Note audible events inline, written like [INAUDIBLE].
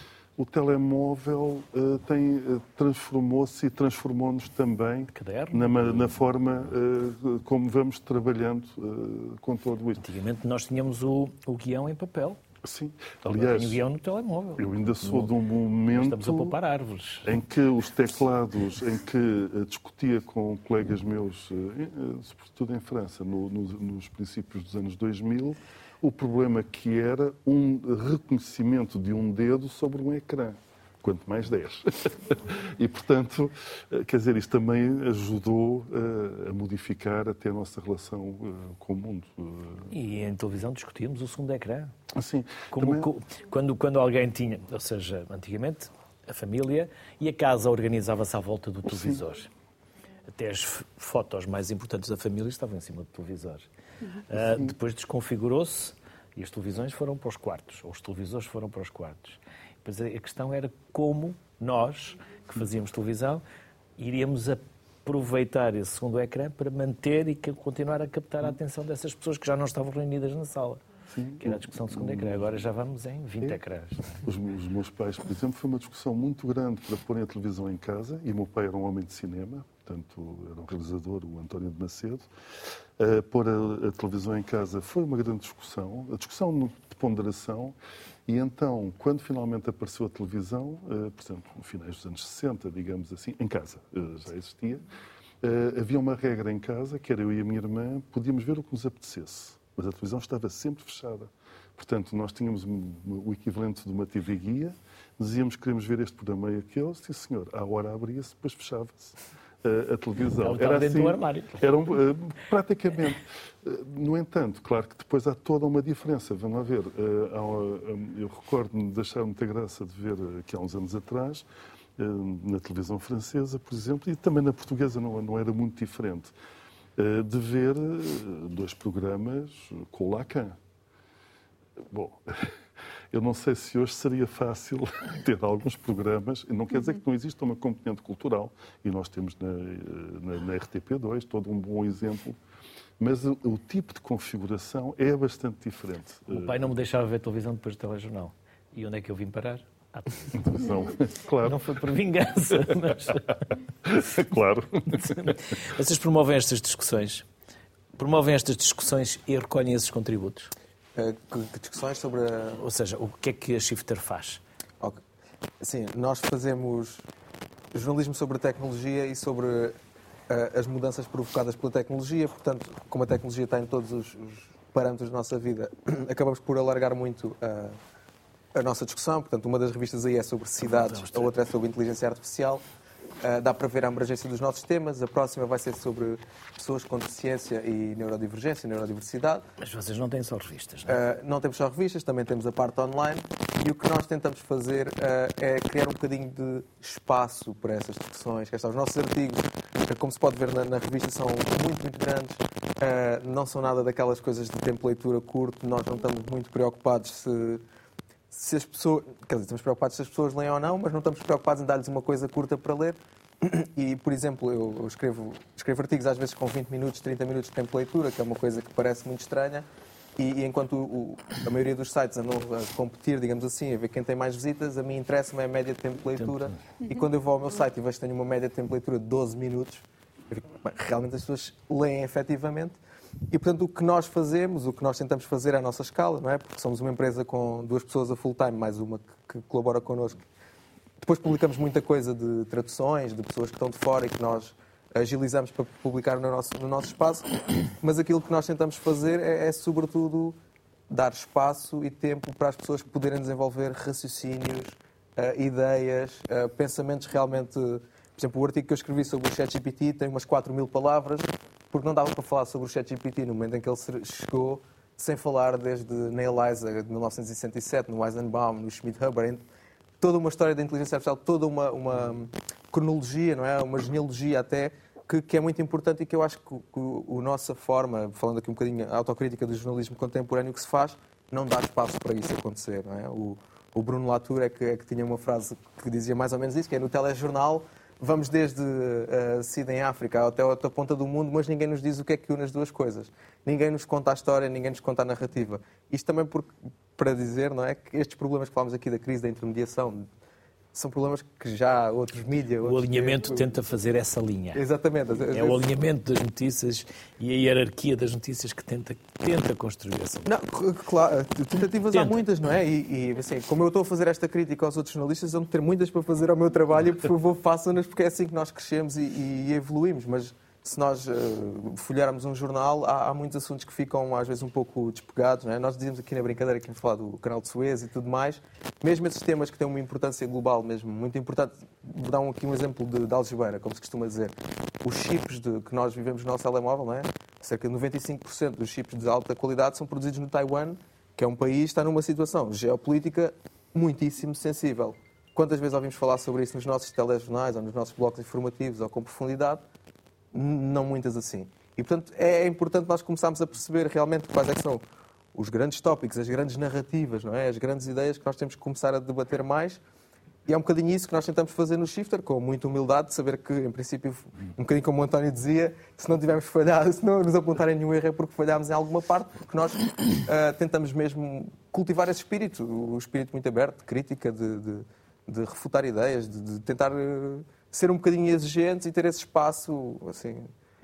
o telemóvel uh, tem, transformou-se e transformou-nos também na, na, forma como vamos trabalhando com todo isto. Antigamente nós tínhamos o, o guião em papel. Sim, aliás, o guião no telemóvel. Eu ainda sou de um momento Estamos a poupar árvores. em que os teclados, em que discutia com colegas meus, sobretudo em França, no, no, nos princípios dos anos 2000, o problema que era um reconhecimento de um dedo sobre um ecrã quanto mais 10. [LAUGHS] e, portanto, eh, quer dizer, isto também ajudou uh, a modificar até a nossa relação uh, com o mundo. E em televisão discutíamos o segundo ecrã. Assim, Como, também... quando, quando alguém tinha, ou seja, antigamente, a família e a casa organizava-se à volta do televisor. Sim. Até as fotos mais importantes da família estavam em cima do televisor. Uh, depois desconfigurou-se e as televisões foram para os quartos, ou os televisores foram para os quartos. Depois a questão era como nós, que fazíamos televisão, iríamos aproveitar esse segundo ecrã para manter e continuar a captar a atenção dessas pessoas que já não estavam reunidas na sala. Sim. Que era a discussão do segundo ecrã. Agora já vamos em 20 é. ecrãs. Os, os, meus pais, por exemplo, foi uma discussão muito grande para porem a televisão em casa. E o meu pai era um homem de cinema, portanto, era um realizador, o António de Macedo. Uh, pôr a, a, televisão em casa foi uma grande discussão, a discussão de ponderação. E então, quando finalmente apareceu a televisão, uh, por exemplo, no finais dos anos 60, digamos assim, em casa uh, já existia, uh, havia uma regra em casa, que era eu e a minha irmã, podíamos ver o que nos apetecesse, mas a televisão estava sempre fechada. Portanto, nós tínhamos o equivalente de uma TV guia, dizíamos que queríamos ver este programa e aquele, sim senhor, à hora abria-se, depois fechava-se a, a televisão. Era dentro assim, do armário. Era um, uh, praticamente. Uh, no entanto, claro que depois há toda uma diferença. Vamos lá ver. Uh, eu recordo-me de achar muita graça de ver aqui há uns anos atrás, na televisão francesa, por exemplo, e também na portuguesa não, não era muito diferente, de ver dois programas com o Lacan. Bom. [LAUGHS] Eu não sei se hoje seria fácil [LAUGHS] ter alguns programas, não quer dizer que não exista uma componente cultural, e nós temos na, na, na RTP2 todo um bom exemplo, mas o, o, tipo de configuração é bastante diferente. O pai não me deixava ver televisão depois do telejornal. E onde é que eu vim parar? À televisão. [LAUGHS] claro. Não foi por vingança, [LAUGHS] mas... claro. Vocês promovem estas discussões? Promovem estas discussões e recolhem esses contributos? Que, discussões sobre a... Ou seja, o que é que a Shifter faz? Okay. Sim, nós fazemos jornalismo sobre a tecnologia e sobre uh, as mudanças provocadas pela tecnologia. Portanto, como a tecnologia está em todos os, os parâmetros da nossa vida, [CLEARS THROAT] acabamos por alargar muito uh, a nossa discussão. Portanto, uma das revistas aí é sobre cidades, a outra é sobre inteligência artificial. Uh, dá para ver a abrangência dos nossos temas. A próxima vai ser sobre pessoas com deficiência e neurodivergência, neurodiversidade. Mas vocês não têm só revistas, não é? Uh, não temos só revistas, também temos a parte online. E o que nós tentamos fazer uh, é criar um bocadinho de espaço para essas discussões. Que os nossos artigos, como se pode ver na, na revista, são muito, muito grandes. não são nada daquelas coisas de tempo de leitura curto. Nós não estamos muito preocupados se se as pessoas. Quer dizer, estamos preocupados se as pessoas leem ou não, mas não estamos preocupados em dar-lhes uma coisa curta para ler. E, por exemplo, eu escrevo, escrevo artigos às vezes com 20 minutos, 30 minutos de tempo de leitura, que é uma coisa que parece muito estranha. E, e enquanto o, a maioria dos sites andam a competir, digamos assim, a ver quem tem mais visitas, a mim interessa-me a média de tempo de leitura. E quando eu vou ao meu site e vejo que tenho uma média de tempo de leitura de 12 minutos, eu fico, realmente as pessoas leem efetivamente. E, portanto, o que nós fazemos, o que nós tentamos fazer à nossa escala, não é? Porque somos uma empresa com duas pessoas a full-time, mais uma que, que colabora connosco. Depois publicamos muita coisa de traduções, de pessoas que estão de fora e que nós agilizamos para publicar no nosso, no nosso espaço. Mas aquilo que nós tentamos fazer é, é, sobretudo, dar espaço e tempo para as pessoas poderem desenvolver raciocínios, uh, ideias, uh, pensamentos realmente. Por exemplo, o artigo que eu escrevi sobre o ChatGPT tem umas 4 mil palavras porque não dava para falar sobre o ChatGPT no momento em que ele chegou, sem falar desde Neil Isaac, de 1967, no Eisenbaum, no Schmidt-Hubbard, toda uma história da inteligência artificial, toda uma, uma cronologia, não é? uma genealogia até que, que, é muito importante e que eu acho que, que a nossa forma, falando aqui um bocadinho a autocrítica do jornalismo contemporâneo que se faz, não dá espaço para isso acontecer. Não é? o, o Bruno Latour é que, é que tinha uma frase que dizia mais ou menos isso, que é no telejornal vamos desde a uh, Sida em África até a outra ponta do mundo, mas ninguém nos diz o que é que une as duas coisas. Ninguém nos conta a história, ninguém nos conta a narrativa. Isto também para dizer não é, que estes problemas que falamos aqui da crise da intermediação, são problemas que já outros mídias... O alinhamento tenta fazer essa linha. Exatamente. É o alinhamento das notícias e a hierarquia das notícias que tenta, tenta construir essa linha. Não, claro, tentativas tenta. há muitas, não é? E, e, assim, como eu estou a fazer esta crítica aos outros jornalistas, eu vou ter muitas para fazer ao meu trabalho e, por favor, façam-nas, porque é assim que nós crescemos e, e evoluímos. Mas se nós uh, folhearmos um jornal, há, há, muitos assuntos que ficam às vezes um pouco despegados. É? Nós dizíamos aqui na brincadeira que íamos falar do canal de Suez e tudo mais. Mesmo esses temas que têm uma importância global mesmo, muito importante. Vou dar aqui um exemplo de, de algebeira, como se costuma dizer. Os chips de, que nós vivemos no nosso telemóvel, não é? cerca de 95% dos chips de alta qualidade são produzidos no Taiwan, que é um país que está numa situação geopolítica muitíssimo sensível. Quantas vezes ouvimos falar sobre isso nos nossos telejornais ou nos nossos blocos informativos ou com profundidade? Não muitas assim. E, portanto, é importante nós começarmos a perceber realmente quais é são os grandes tópicos, as grandes narrativas, não é? as grandes ideias que nós temos que começar a debater mais. E é um bocadinho isso que nós tentamos fazer no Shifter, com muita humildade, de saber que, em princípio, um bocadinho como o António dizia, se não tivermos falhado, [LAUGHS] se não nos apontarem nenhum erro é porque falhámos em alguma parte, porque nós uh, tentamos mesmo cultivar esse espírito, o espírito muito aberto, de crítica, de, de, de refutar ideias, de, de tentar uh, ser um bocadinho exigentes e ter esse espaço, assim,